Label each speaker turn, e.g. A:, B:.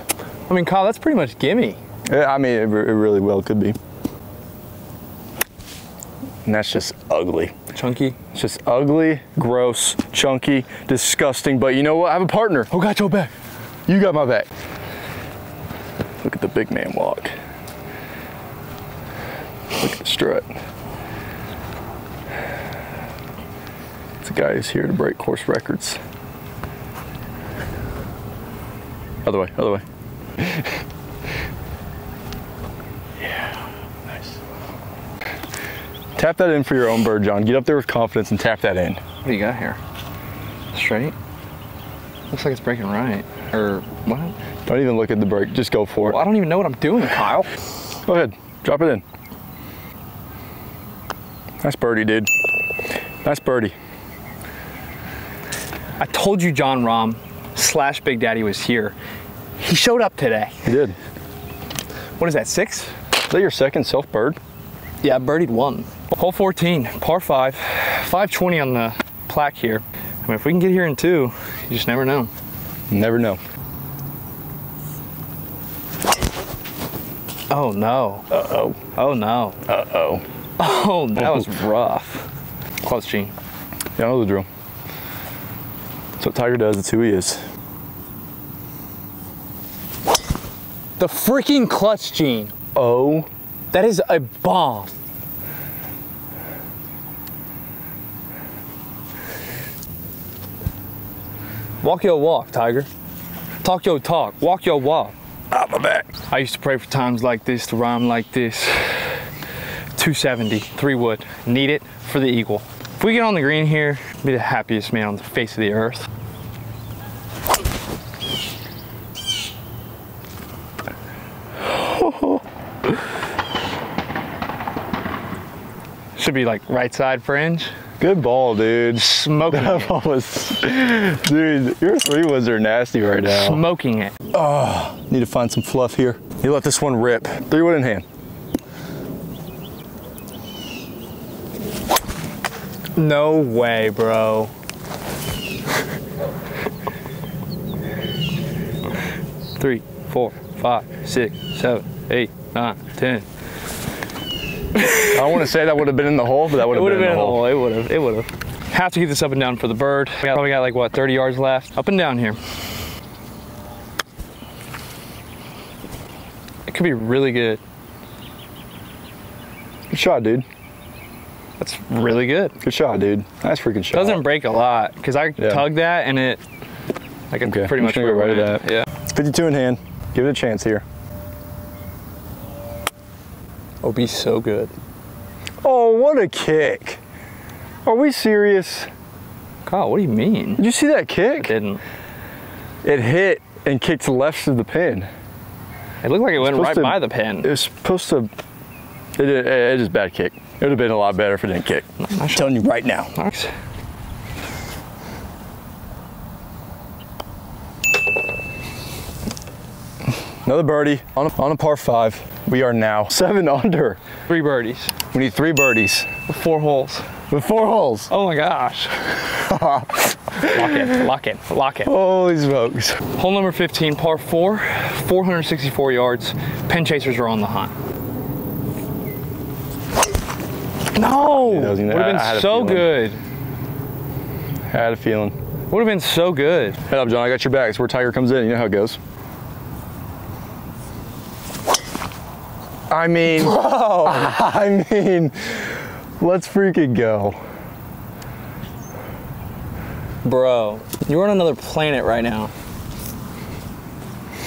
A: I mean, Kyle, that's pretty much gimme.
B: Yeah, I mean, it, it really well could be. And that's just ugly.
A: Chunky.
B: It's just ugly, gross, chunky, disgusting. But you know what? I have a partner. Who got your back? You got my back. Look at the big man walk. Look at the strut. It's a guy who's here to break course records. Other way, other way. Yeah, nice. Tap that in for your own bird, John. Get up there with confidence and tap that in.
A: What do you got here? Straight? Looks like it's breaking right. Or what?
B: Don't even look at the break. Just go for
A: Well, I don't even know what I'm doing, Kyle.
B: Go ahead. Drop it in. Nice birdie, dude. Nice birdie.
A: I told you Jon Rahm slash Big Daddy was here. He showed up today.
B: He did.
A: What is that, six?
B: Is that your second self bird?
A: Yeah, I birdied one. Hole 14, par five, 520 on the plaque here. I mean, if we can get here in two, you just never know.
B: Never know.
A: Oh no.
B: Uh oh.
A: Oh no.
B: Uh oh.
A: Oh, that was rough. Close, Gene.
B: Yeah, I know the drill. That's what Tiger does. That's who he is.
A: The freaking clutch, Gene.
B: Oh.
A: That is a bomb. Walk your walk, Tiger. Talk your talk. Walk your walk.
B: Out my back.
A: I used to pray for times like this to rhyme like this. 270, three wood. Need it for the eagle. If we get on the green here, be the happiest man on the face of the earth. Should be like right side fringe.
B: Good ball, dude.
A: Smoking
B: That
A: it.
B: ball was, dude. Your three ones are nasty right now.
A: Smoking it.
B: Oh, need to find some fluff here. You let this one rip. Three wood in hand.
A: No way, bro. Three, four, five, six, seven, eight, nine, ten.
B: I don't want to say that would have been in the hole, but that would have been in the hole.
A: It would
B: been,
A: have
B: in
A: in
B: the hole.
A: It would have. It would have. Have to keep this up and down for the bird. We got, probably got like what, 30 yards left. Up and down here. It could be really good.
B: Good shot, dude.
A: That's really good.
B: Good shot, dude. Nice freaking shot.
A: Doesn't break a lot because I
B: Yeah.
A: tugged that and it. I can
B: Okay,
A: pretty
B: I'm
A: much
B: go right at
A: went. Yeah.
B: 52 in hand. Give it a chance here.
A: Oh, be so good.
B: Oh, what a kick. Are we serious?
A: Kyle, what do you mean?
B: Did you see that kick?
A: Didn't.
B: It hit and kicked left of the pin.
A: It looked like it went right
B: to-
A: by the pin.
B: It was supposed to. It, it, it is bad kick. It would have been a lot better if it didn't kick. I'm telling you right now. Another birdie on a, on a par five. We are now seven under.
A: Three birdies.
B: We need three birdies
A: with Four holes.
B: with four holes.
A: Oh my gosh. lock it, lock it, lock in.
B: Holy smokes.
A: Hole number 15, par four, 464 yards. Pin chasers are on the hunt. No! Would have
B: I- I
A: been so good.
B: I had a feeling.
A: Would have been so good.
B: Head up, John. I got your back. It's where Tiger comes in. You know how it goes. I mean, I mean, let's freaking go.
A: Bro, you're on another planet right now.